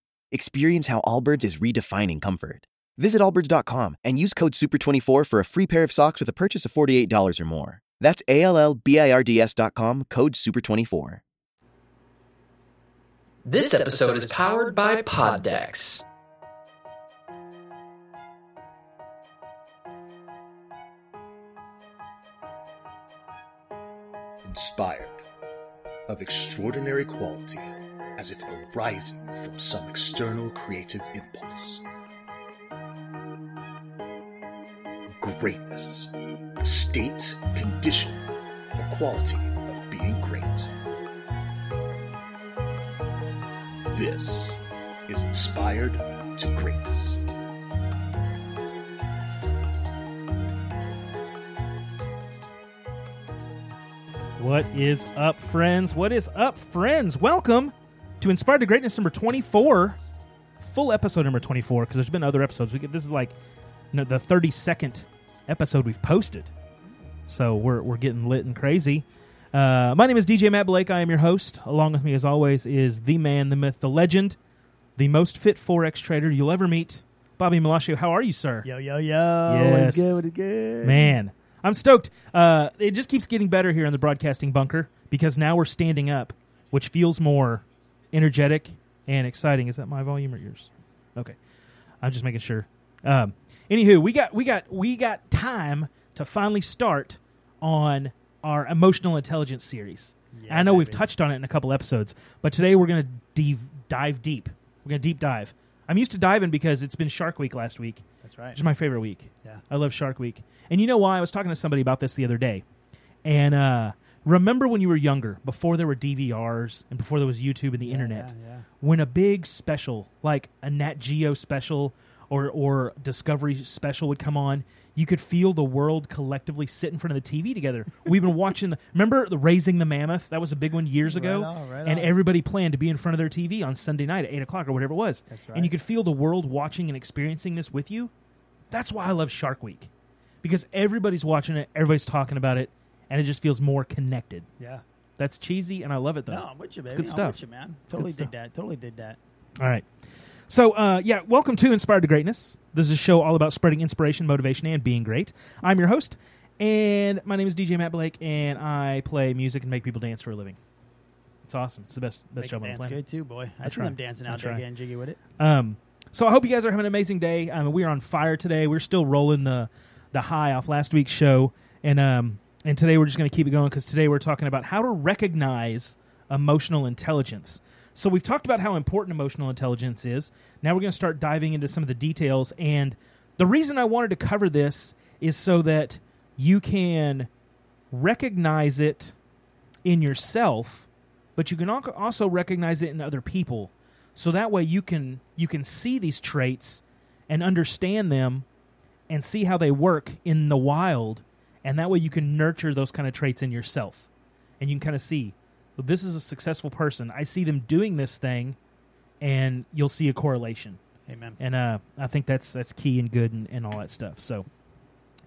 Experience how Allbirds is redefining comfort. Visit allbirds.com and use code SUPER24 for a free pair of socks with a purchase of $48 or more. That's A L L B I R D S.com, code SUPER24. This episode is powered by Poddex. Inspired, of extraordinary quality, as if arising from some external creative impulse. Greatness, the state, condition, or quality of being great. This is Inspired to Greatness. What is up, friends? What is up, friends? Welcome to Inspired to Greatness number 24, full episode number 24, because there's been other episodes. We get, this is like no, the 32nd episode we've posted. So we're, we're getting lit and crazy. Uh, my name is DJ Matt Blake. I am your host. Along with me, as always, is the man, the myth, the legend, the most fit Forex trader you'll ever meet, Bobby Malashio. How are you, sir? Yo, yo, yo. Yes. What is good? What is good? Man, I'm stoked. Uh, it just keeps getting better here in the broadcasting bunker because now we're standing up, which feels more energetic and exciting. Is that my volume or yours? Okay, I'm just making sure. Um, anywho, we got we got we got time to finally start on our emotional intelligence series. Yeah, I know we've touched on it in a couple episodes, but today we're going to dive, dive deep. We're going to deep dive. I'm used to diving because it's been Shark Week last week, That's right. which is my favorite week. Yeah. I love Shark Week. And you know why? I was talking to somebody about this the other day. And uh, remember when you were younger, before there were DVRs and before there was YouTube and the Yeah, internet, yeah. when a big special, like a Nat Geo special or, or Discovery special would come on, you could feel the world collectively sit in front of the TV together. We've been watching the, remember the Raising the Mammoth? That was a big one years Right ago. on, right and on. everybody planned to be in front of their TV on Sunday night at 8 o'clock or whatever it was. That's right. And you could feel the world watching and experiencing this with you. That's why I love Shark Week. Because everybody's watching it, everybody's talking about it, and it just feels more connected. Yeah. That's cheesy, and I love it though. No, I'm with you, baby. good I'm stuff. with you, man. Totally stuff. did that. Totally did that. All right. So, uh, yeah, welcome to Inspired to Greatness. This is a show all about spreading inspiration, motivation, and being great. I'm your host, and my name is DJ Matt Blake, and I play music and make people dance for a living. It's awesome. It's the best best Make job on the dance planet. good too, boy. I, I see try. them dancing I out there try. getting jiggy with it. Um, so I hope you guys are having an amazing day. Um, we are on fire today. We're still rolling the the high off last week's show, and um, and today we're just going to keep it going because today we're talking about how to recognize emotional intelligence. So we've talked about how important emotional intelligence is. Now we're going to start diving into some of the details. And the reason I wanted to cover this is so that you can recognize it in yourself, but you can also recognize it in other people. So that way you can you can see these traits and understand them and see how they work in the wild and that way you can nurture those kind of traits in yourself. And you can kind of see this is a successful person. I see them doing this thing and you'll see a correlation Amen. and uh, I think that's that's key and good and, and all that stuff. So